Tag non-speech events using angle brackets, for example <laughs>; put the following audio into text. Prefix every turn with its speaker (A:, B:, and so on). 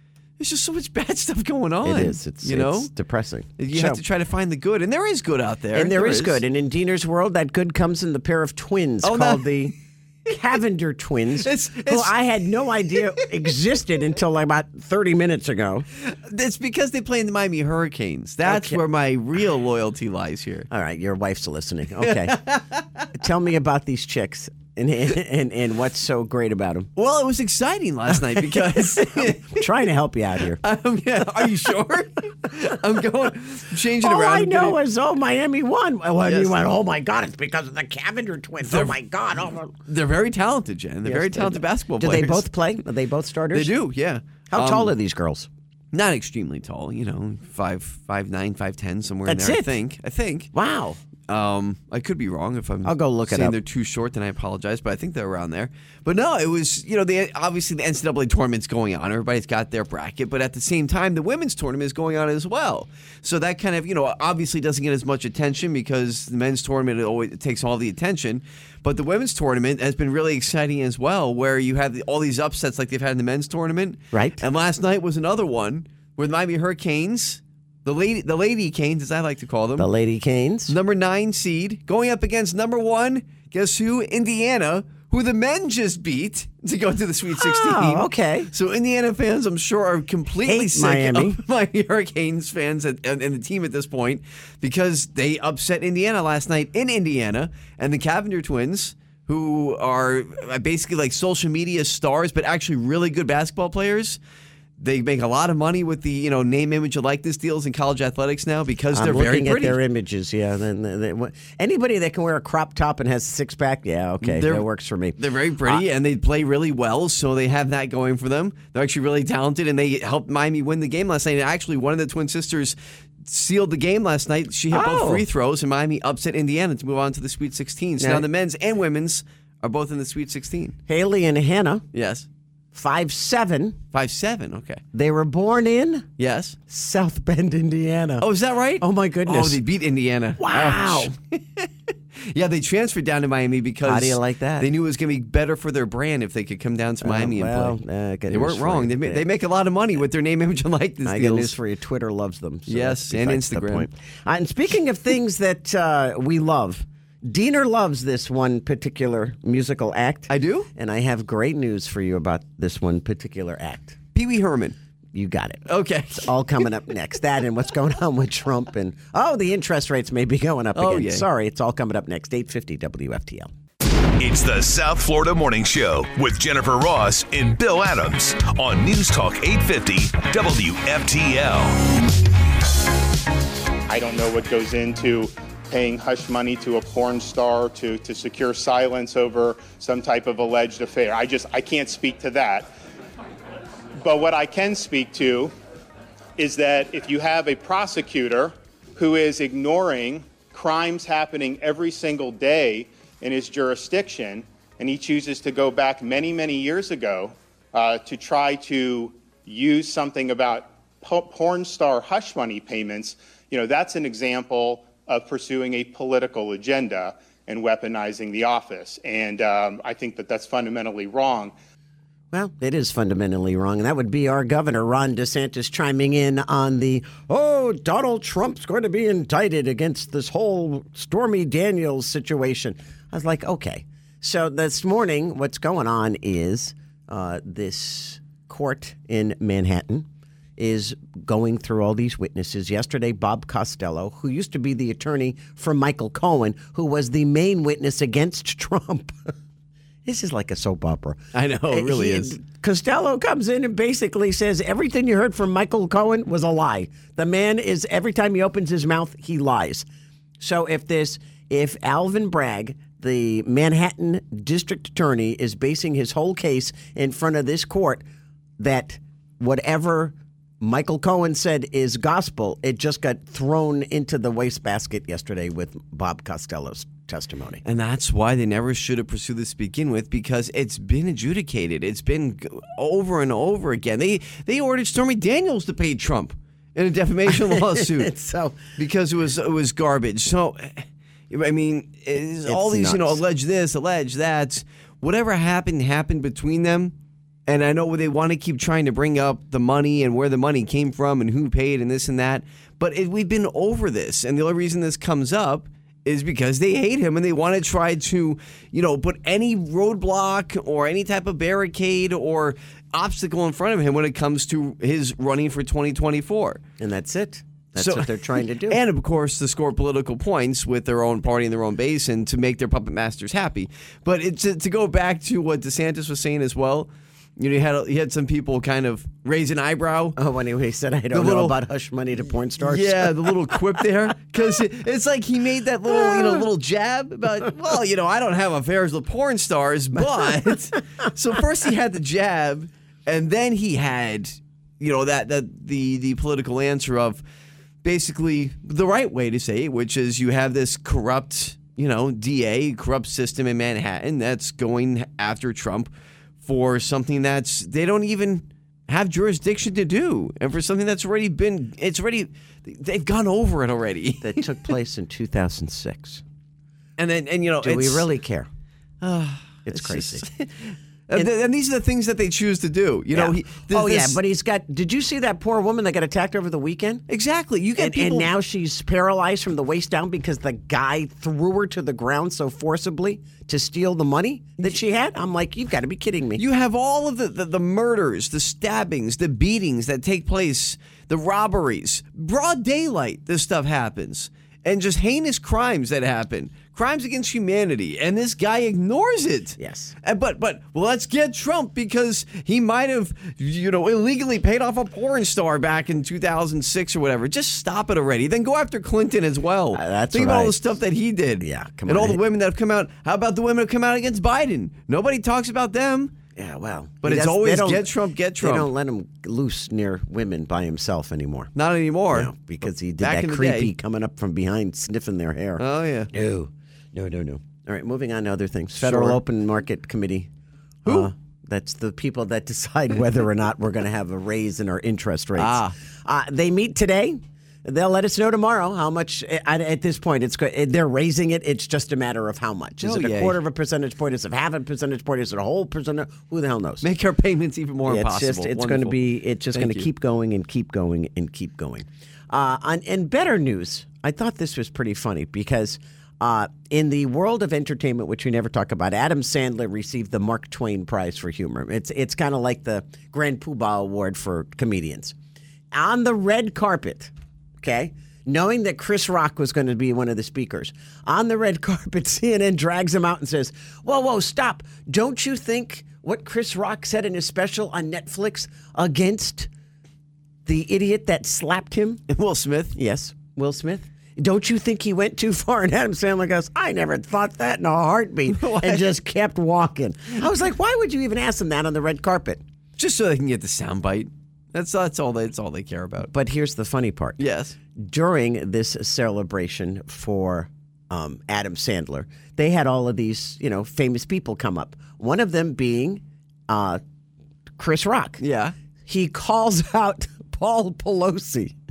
A: There's just so much <laughs> bad stuff going on.
B: It is. It's
A: you know,
B: it's depressing.
A: you
B: So-
A: have to try to find the good. And there is good out there.
B: and there is, good. And in Diener's world, that good comes in the pair of twins
A: Oh, no.
B: called
A: <laughs>
B: the Cavender twins,
A: It's-
B: who
A: it's-
B: I had no idea existed until like about 30 minutes ago.
A: It's because they play in the Miami Hurricanes. That's
B: Okay.
A: where my real loyalty lies here. <laughs>
B: All right, your wife's listening. Okay. Tell me about these chicks. and and and what's so great about him?
A: Well, it was exciting last
B: <laughs>
A: night because. <laughs>
B: Trying to help you out here.
A: Um, yeah, are you sure? I'm going changing
B: All
A: around.
B: I
A: I'm
B: know
A: gonna-
B: is, oh, Miami won. Well, and
A: Yes.
B: you went, oh my God, it's because of the Cavender twins. Oh my God. Oh, my-
A: they're very talented, Jen. They're very talented basketball
B: Do
A: players.
B: they both play? Are they both starters?
A: They do. Yeah.
B: How
A: Um,
B: tall are these girls?
A: Not extremely tall. You know, five, five, nine, five, ten, somewhere
B: That's
A: in there. I
B: it.
A: think. I think.
B: Wow.
A: Um, I could be wrong if I'm.
B: I'll go look it
A: saying
B: up.
A: They're too short, then I apologize, but I think they're around there. But no, it was you know the obviously the NCAA tournament's going on. Everybody's got their bracket, but at the same time, the women's tournament is going on as well. So that kind of you know obviously doesn't get as much attention because the men's tournament it always it takes all the attention. But the women's tournament has been really exciting as well, where you have the, all these upsets like they've had in the men's tournament.
B: Right.
A: And last night was another one with Miami Hurricanes, the lady the lady Canes as I like to call them.
B: The Lady Canes.
A: Number nine seed going up against number one. Guess who? Indiana, who the men just beat to go to the Sweet 16.
B: Oh, okay.
A: So Indiana fans, I'm sure, are completely
B: Hate
A: sick
B: Miami.
A: of <laughs> Miami Hurricanes fans and, and, and the team at this point because they upset Indiana last night in Indiana and the Cavender Twins. Who are uh, basically like social media stars, but actually really good basketball players. They make a lot of money with the you know name, image, and likeness deals in college athletics now because
B: I'm
A: they're very
B: looking
A: pretty.
B: at their images. Yeah. Then then- then- anybody that can wear a crop top and has a six pack, yeah, okay,
A: They're-
B: that works for me.
A: They're very pretty and they play really well, so they have that going for them. They're actually really talented and they helped Miami win the game last night. And actually, one of the twin sisters sealed the game last night. She hit both
B: Oh.
A: free throws and Miami upset Indiana to move on to the Sweet 16. So now,
B: Now-
A: the men's and women's are both in the Sweet 16.
B: Haley and Hannah,
A: Yes.
B: five seven.
A: 5 7. Okay.
B: They were born in
A: Yes.
B: South Bend, Indiana.
A: Oh, is that right?
B: Oh, my goodness.
A: Oh, they beat Indiana.
B: Wow.
A: Oh, yeah, they transferred down to Miami because
B: How do you like that?
A: They knew it was going to be better for their brand if they could come down to Miami
B: well,
A: and
B: uh,
A: play.
B: good
A: they
B: news
A: weren't
B: for
A: wrong.
B: you.
A: They, ma- they make a lot of money with their name, <laughs> image, and likeness
B: I get
A: deals.
B: news for you. Twitter loves them. so
A: Yes,
B: that's
A: and
B: besides the
A: Instagram.
B: point. Uh, and speaking of things that uh, we love, Diener loves this one particular musical act.
A: I do?
B: And I have great news for you about this one particular act.
A: Pee Wee Herman.
B: You got it.
A: Okay.
B: All coming up next. That and what's going on with Trump and oh, the interest rates may be going up
A: Oh,
B: again.
A: yeah.
B: Sorry, it's all coming up next. Eight fifty WFTL.
C: It's the South Florida Morning Show with Jennifer Ross and Bill Adams on News Talk 850 WFTL.
D: I don't know what goes into paying hush money to a porn star to, to secure silence over some type of alleged affair. I just, I can't speak to that. But what I can speak to is that if you have a prosecutor who is ignoring crimes happening every single day in his jurisdiction, and he chooses to go back many, many years ago uh, to try to use something about po- porn star hush money payments, you know, that's an example of pursuing a political agenda and weaponizing the office. And um, I think that that's fundamentally wrong.
B: Well, it is fundamentally wrong. And that would be our governor, Ron DeSantis, chiming in on the, oh, Donald Trump's going to be indicted against this whole Stormy Daniels situation. I was like, okay. So this morning, what's going on is uh, this court in Manhattan is going through all these witnesses. Yesterday, Bob Costello, who used to be the attorney for Michael Cohen, who was the main witness against <laughs> Trump. this is like a soap opera.
A: I know, it
B: Uh,
A: really is.
B: Costello comes in and basically says everything you heard from Michael Cohen was a lie. The man is, every time he opens his mouth, he lies. So if this, if Alvin Bragg, the Manhattan district attorney, is basing his whole case in front of this court that whatever Michael Cohen said is gospel, it just got thrown into the wastebasket yesterday with Bob Costello's testimony. <laughs>
A: And that's why they never should have pursued this to begin with because it's been adjudicated. It's been g- over and over again. They they ordered Stormy Daniels to pay Trump in a <laughs> defamation lawsuit.
B: So-
A: because it was it was garbage. So I mean, it's all these you know
B: nuts.
A: allege this, allege that, whatever happened happened between them. And I know they want to keep trying to bring up the money and where the money came from and who paid and this and that. But it, we've been over this, and the only reason this comes up is because they hate him and they want to try to, you know, put any roadblock or any type of barricade or obstacle in front of him when it comes to his running for 2024.
B: And that's it. That's
A: So-
B: what they're trying to do.
A: <laughs> And of course, to score political points with their own party and their own base and to make their puppet masters happy. But it, to, to go back to what DeSantis was saying as well, you know, he had, he had some people kind of raise an eyebrow.
B: oh, when he said, I don't know
A: little-
B: about hush money to porn stars.
A: Yeah, the little quip there, because it's like he made that little, you know, little jab about. Well, you know, I don't have affairs with porn stars, but <laughs> so first he had the jab, and then he had, you know, that that the the political answer of basically the right way to say it, which is you have this corrupt, you know, DA corrupt system in Manhattan that's going after Trump for something that's they don't even have jurisdiction to do and for something that's already been it's already they've gone over
B: <laughs>
A: it already
B: <laughs> That took place in 2006.
A: and then and you know
B: Do we
A: it's-
B: really
A: <sighs>
B: care? it's, crazy.
A: just- and, th- and these are the things that they choose to do <laughs> you know
B: Yeah.
A: he, th-
B: oh, yeah,
A: this-
B: but he's got. Did you see that poor woman that got attacked over the weekend?
A: exactly you get
B: and, and
A: people
B: now she's paralyzed from the waist down because the guy threw her to the ground so forcibly to steal the money that she had. I'm like, you've got to be kidding me.
A: You have all of the, the, the murders, the stabbings, the beatings that take place, the robberies. Broad daylight, this stuff happens. And just heinous crimes that happen, crimes against humanity. And this guy ignores it.
B: Yes.
A: And, but, but, well, let's get Trump because he might have, you know, illegally paid off a porn star back in 2006 or whatever. Just stop it already. Then go after Clinton as well.
B: Uh, that's
A: Think
B: what
A: about all
B: I-
A: the stuff that he did.
B: Yeah, come
A: And
B: on.
A: all the women that have come out. How about the women who come out against Biden? Nobody talks about them.
B: yeah, well,
A: But
B: he
A: it's
B: does- they
A: always
B: don't-
A: get Trump, get Trump.
B: They don't let him loose near women by himself anymore.
A: Not anymore.
B: No, because he did
A: Back in
B: that
A: the
B: creepy
A: day.
B: coming up from behind, sniffing their hair.
A: Oh yeah.
B: No, no, no, no. All right, moving on to other things. Federal
A: Sure.
B: Open Market Committee. Who? that's the people that decide whether or not we're going to have a raise in our interest rates.
A: Ah.
B: Uh, they meet today. They'll let us know tomorrow how much. At, at this point, it's go- they're raising it. It's just a matter of how much. Is
A: Oh,
B: it a
A: yay.
B: quarter of a percentage point? Is it half a percentage point? Is it a whole percentage? Who the hell knows?
A: Make our payments even more
B: Yeah, it's
A: impossible.
B: just it's going to
A: Wonderful.
B: be it's just
A: Thank
B: going to
A: you.
B: keep going and keep going and keep going. Uh, on, and better news, I thought this was pretty funny because uh, in the world of entertainment, which we never talk about, Adam Sandler received the Mark Twain Prize for humor. It's it's kind of like the Grand Poobah Award for comedians. On the red carpet, okay. Knowing that Chris Rock was going to be one of the speakers on the red <laughs> carpet, CNN drags him out and says, Whoa, whoa, stop. Don't you think what Chris Rock said in his special on Netflix against the idiot that slapped him?
A: Will Smith.
B: Yes, Will Smith. Don't you think he went too far? And Adam Sandler goes, I never thought that in a heartbeat, and just kept walking. I was like, why would you even ask him that on the red carpet?
A: Just so they can get the soundbite. That's that's all that's all they care about.
B: But here's the funny part.
A: Yes.
B: during this celebration for um, Adam Sandler, they had all of these, you know, famous people come up. One of them being uh, Chris Rock.
A: Yeah.
B: He calls <laughs> out Paul Pelosi.